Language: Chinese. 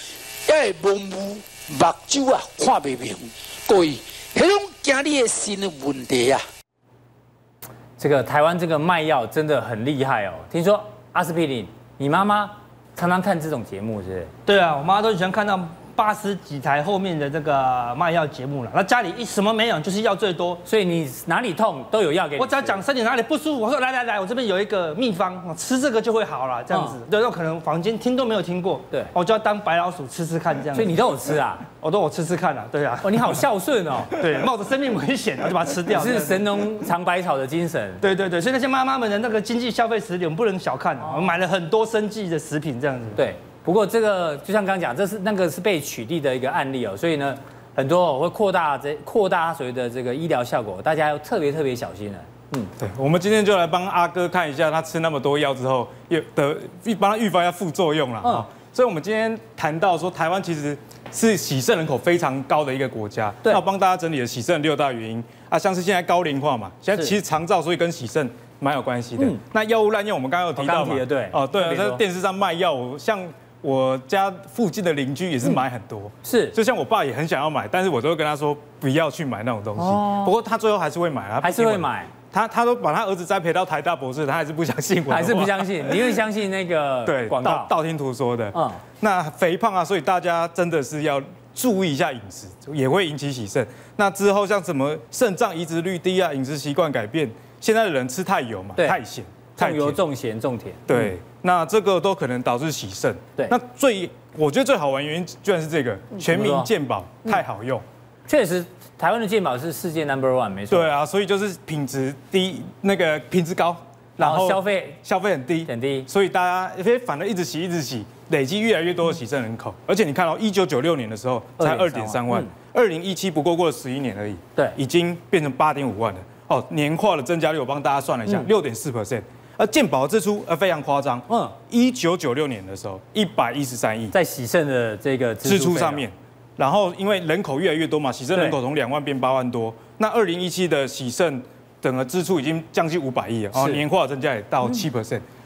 也会蒙雾，目睭啊看袂明。各位，迄种惊你的心的问题啊！这个台湾这个卖药真的很厉害哦。听说阿司匹林，你妈妈常常看这种节目是不是？对啊，我妈都喜欢看到八十几台后面的这个卖药节目了。那家里一什么没有，就是药最多。所以你哪里痛都有药给你吃。我只要讲身体哪里不舒服，我说来来来，我这边有一个秘方，我吃这个就会好了，这样子。对，那可能房间听都没有听过，嗯对我就要当白老鼠吃吃看这样所子。以你都有吃 啊？我都我吃吃看啊，对啊，哦，你好孝顺哦， 对，啊冒着生命危险，我就把它吃掉。 你是神农尝百草的精神。对对对，所以那些妈妈们的那个经济消费实力，我们不能小看啊，我们买了很多生计的食品这样子。对，不过这个就像刚刚讲，这是那个是被取缔的一个案例哦，所以呢，很多哦会扩大这扩大它所谓的这个医疗效果，大家要特别特别小心了。对，我们今天就来帮阿哥看一下，他吃那么多药之后，有的帮他预防一下副作用啦。嗯哦所以我们今天谈到说，台湾其实是洗肾人口非常高的一个国家。对那我帮大家整理了洗肾六大原因啊，像是现在高龄化嘛，现在是其实长照，所以跟洗肾蛮有关系的。嗯那药物滥用，我们刚刚有提到哦刚嘛提的对哦，对特，啊别在多电视上卖药，我像我家附近的邻居也是买很多。是，就像我爸也很想要买，但是我都会跟他说不要去买那种东西。不过他最后还是会买啊，哦还是会买，他他都把他儿子栽培到台大博士，他还是不相信我的话，还是不相信，你会相信那个对广道告？道听途说的。嗯嗯，那肥胖啊，所以大家真的是要注意一下饮食，也会引起洗肾。那之后像什么肾脏移植率低啊，饮食习惯改变，现在的人吃太油嘛，对太咸，太重油甜。重咸重甜。对，那这个都可能导致洗肾。对嗯那最我觉得最好玩的原因居然是这个全民怎么说嗯健保太好用。确实，台湾的健保是世界 number one，没错。对啊，所以就是品质低，那个品质高，然后消费消费很低，很低所以大家因为反正一直洗一直洗，累积越来越多的洗肾人嗯口。而且你看到一九九六年的时候才二点2.3三万嗯万，二零一七不过过了十一年而已，对已经变成八点五万了。哦，年化的增加率我帮大家算了一下，六点四 percent。而健保支出呃非常夸张，嗯嗯，一九九六年的时候一百一十三亿在喜盛的这个支费出用上面，然后因为人口越来越多嘛，喜盛人口从两万变八万多，那二零一七的喜盛整个支出已经将近五百亿了，哦，是年化增加也到七 percent。